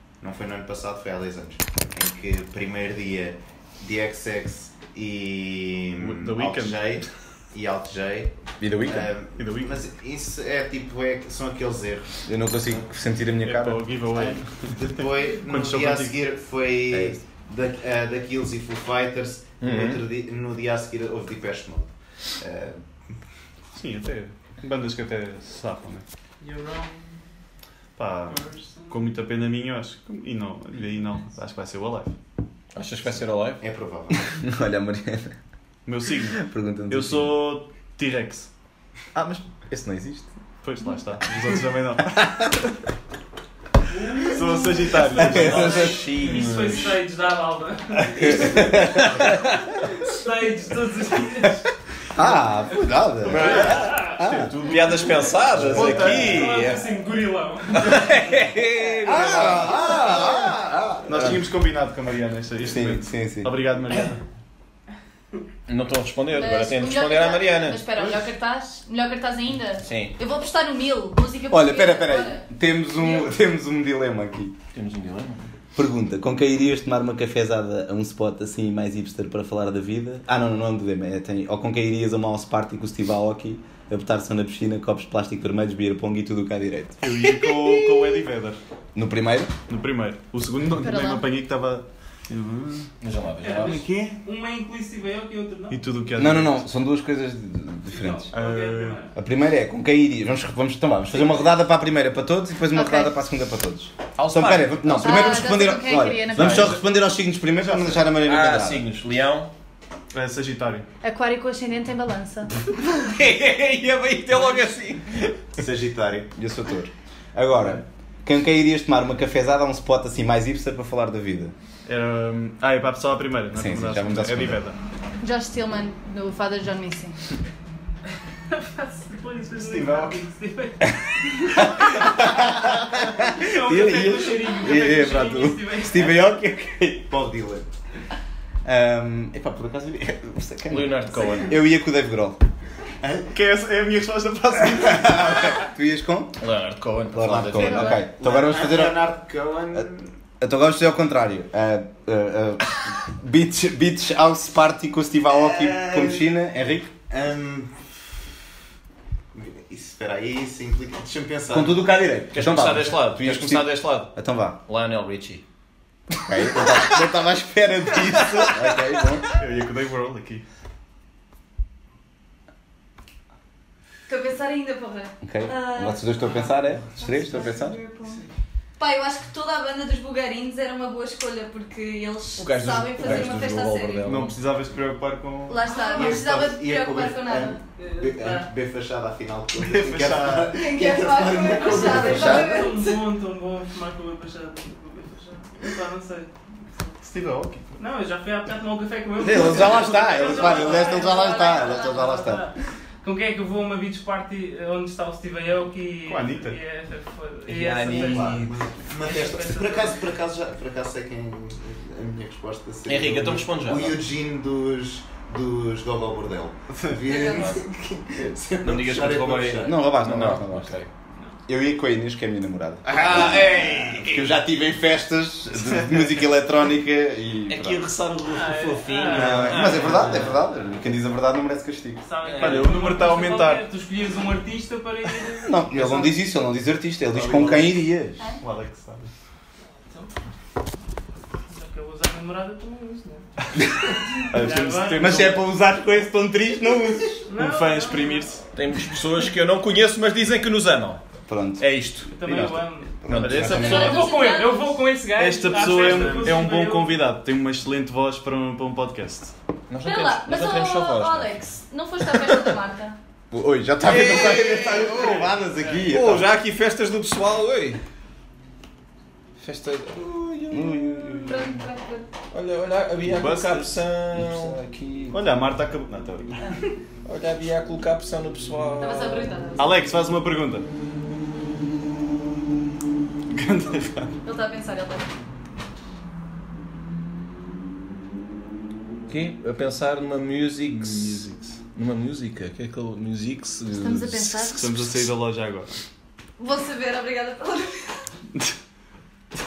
Não foi no ano passado, foi há 10 anos. Em que primeiro dia DXX e O- The Alt Weeknd. J e Alt J. E da Weekend? E The Um, Weeknd. mas isso é tipo, é, são aqueles erros. Eu não consigo sentir a minha É para cara. o giveaway. Depois, no Quando sou dia a contigo. seguir, É foi isso. da, ah, da Kills e Foo Fighters. Uhum. No, outro dia, no dia a seguir, houve Depeche Mode. Ah, Sim, até. Bandas que até se safam, né? You're wrong Pá, person. com muita pena minha, eu acho que. E não, e não, acho que vai ser o Alive. Achas que vai ser ao live? é provável. Olha, a Mariana O meu signo. perguntando. Eu sou T-Rex. Ah, mas esse não existe. Pois, lá está. Os outros também não. sou Sagitário. Isso Hum. foi stage da balda. Stage todos os dias. Ah, cuidado! Ah. Piadas pensadas Não é aqui. assim, gorilão. Nós tínhamos combinado com a Mariana este, este Sim, momento. sim, sim. Obrigado, Mariana. Não estou a responder, Mas agora tenho o de melhor responder à cartaz- Mariana. Mas espera, o melhor cartaz? Melhor cartaz ainda? Sim. Eu vou apostar no Mil, música Olha, portuguesa, espera, espera bora. aí. Temos um, temos um dilema aqui. Temos um dilema. Pergunta, com quem irias tomar uma cafezada a um spot assim mais hipster para falar da vida? Ah, não, não, não é um dilema. É, tem, ou com quem irias a uma house party com o Steve Aoki, a botar-se na piscina, copos de plástico vermelhos, beer pong e tudo o cá direito? Eu ia com, com o Eddie Vedder, No primeiro? no primeiro. O segundo não, Espera nem me lá. apanhei que estava... Hum. Veja lá, veja lá. quê? Um é inclusive eu e o outro não. E tudo o que há Não, não, de- não. São duas coisas d- d- diferentes. Não, ok, primeiro. A primeira é com quem irias. Vamos, vamos, então, vá, vamos fazer uma rodada para a primeira para todos e depois uma Ok. Ah, rodada para a segunda para todos. House Só, party. pera, não, primeiro vamos já responder. sei com quem Ao, olha, queria, na vamos só verdade. responder aos signos primeiro, já vamos deixar a Mariana Ah, enquadrada. signos. Leão. É Sagitário. Aquário com ascendente em balança. Ia bem ter logo assim. Sagitário. E eu sou touro. Agora, com quem irias tomar uma cafezada a um spot assim mais hipster para falar da vida? Era... Ah, é para a pessoa à primeira, não é? Sim, sim, Para já vamos à Eddie segunda. Vedder. Josh Stillman, no Father John Missing. Depois isso Steve não é Aoki. nada, Steve Aoki. É o café Eu- com um eu- cheirinho, eu- café eu- com pronto. cheirinho, Steve Aoki. Steve Aoki, ok. Bob Dylan. Um, epá, por acaso eu iria- não sei quem. Leonardo Cohen. Eu ia com o Dave Grohl. Que é, essa- é a minha resposta para a seguinte. Tu ias com? Leonardo Cohen. para falar da Leonardo é? Cohen, vida. ok. Então agora vamos fazer... ao- Leonardo Cohen. Então agora vamos fazer ao contrário. Uh, uh, uh, beach, beach House Party com o Steve Aoki com piscina, Henrique. Ahm, isso, espera aí, isso implica. Deixa-me pensar. Com tudo o cá direito. Queres Então vá, começar vamos- deste lado? Tu ias Queres começar começar- deste lado. Então vá. Lionel Richie. Ok, eu tava- eu estava à espera disso. ok, bom. Eu ia com o Dave World aqui. Estou a pensar ainda, porra. Ok. Ah. Vocês dois estão a pensar, é? Os três estão a pensar? Pá, eu acho que toda a banda dos Bugarins era uma boa escolha, porque eles O gajo dos- sabem o fazer gajo uma dos festa a revólver Tá sério. dela. Não precisavas te preocupar com... Lá está, não E a precisava de tá- Cobb- e a preocupar Cobb- com nada. B, É. Tá. é. Ah, B fachada, afinal. de contas. B fachada. Quem quer tá falar com a né? Tão fachada? exatamente. bom, tão bom fumar com o meu Pachado. Epá, não sei. Steve Aoki. Não, eu já fui há bocado tomar um café com ele. Ele já lá está, ele já, ele já, ele já lá está, Não, ele já lá está. Com quem é que eu vou a uma beach party onde está o Steve Aoki e... Com a Anitta. E, essa foi- e, E a essa foi- Pá, Anitta. Manteste. Por acaso, por acaso, já, por acaso sei quem a minha resposta seria. Henrique, o- então responde já, O vá. Eugene dos. dos Gogol Bordel. Não digas que roubou aí. Não roubaste, não, não, não, Ah, não. ok. Eu ia com a Inês, que é a minha namorada. Ah, ei! Porque eu já estive em festas de, de música eletrónica e. Aqui pronto. ressalo Ah, é. o fofinho. Não, Ah, é- mas é verdade, é verdade. Quem diz a verdade não merece castigo. Sabem que- é- Olha, o número está a aumentar. Tu escolhias um artista para ir... Não, ele não diz isso, ele não diz artista, ele diz com quem irias. O Alex sabe. Só que eu vou usar a namorada como isso, não é? Olha, temos- vai. temos Mas se é para usar com esse tom triste, não uses. um fã a exprimir-se. Temos pessoas que eu não conheço, mas dizem que nos amam. Pronto. É isto. Também eu amo. Não, essa Agora Eu pessoa... vou com ele, eu vou com esse gajo. Esta à pessoa é festa um, com o é um Steve bom Aoki. convidado, tem uma excelente voz para um, para um podcast. Nós não Espera temos, lá, nós mas oh, não temos ó, só voz. não. é? Alex, não foste à festa da Marta? Oi, já estava a pensar que estava roubadas aqui. então. Pô, já há aqui festas do pessoal, oi. Festa. Ui, ui. Pronto, pronto, pronto. Olha, olha, havia a Buster. colocar pressão. Aqui. Olha, a Marta acabou. Não, estou a brincar. Olha, havia a colocar pressão no pessoal. Estava só a perguntar. Alex, faz uma pergunta. Ele está a pensar, ele está. Aqui, a pensar numa musics. Numa música? que é aquele musics? Estamos a pensar. Estamos a sair da loja agora. Vou saber, obrigada pela.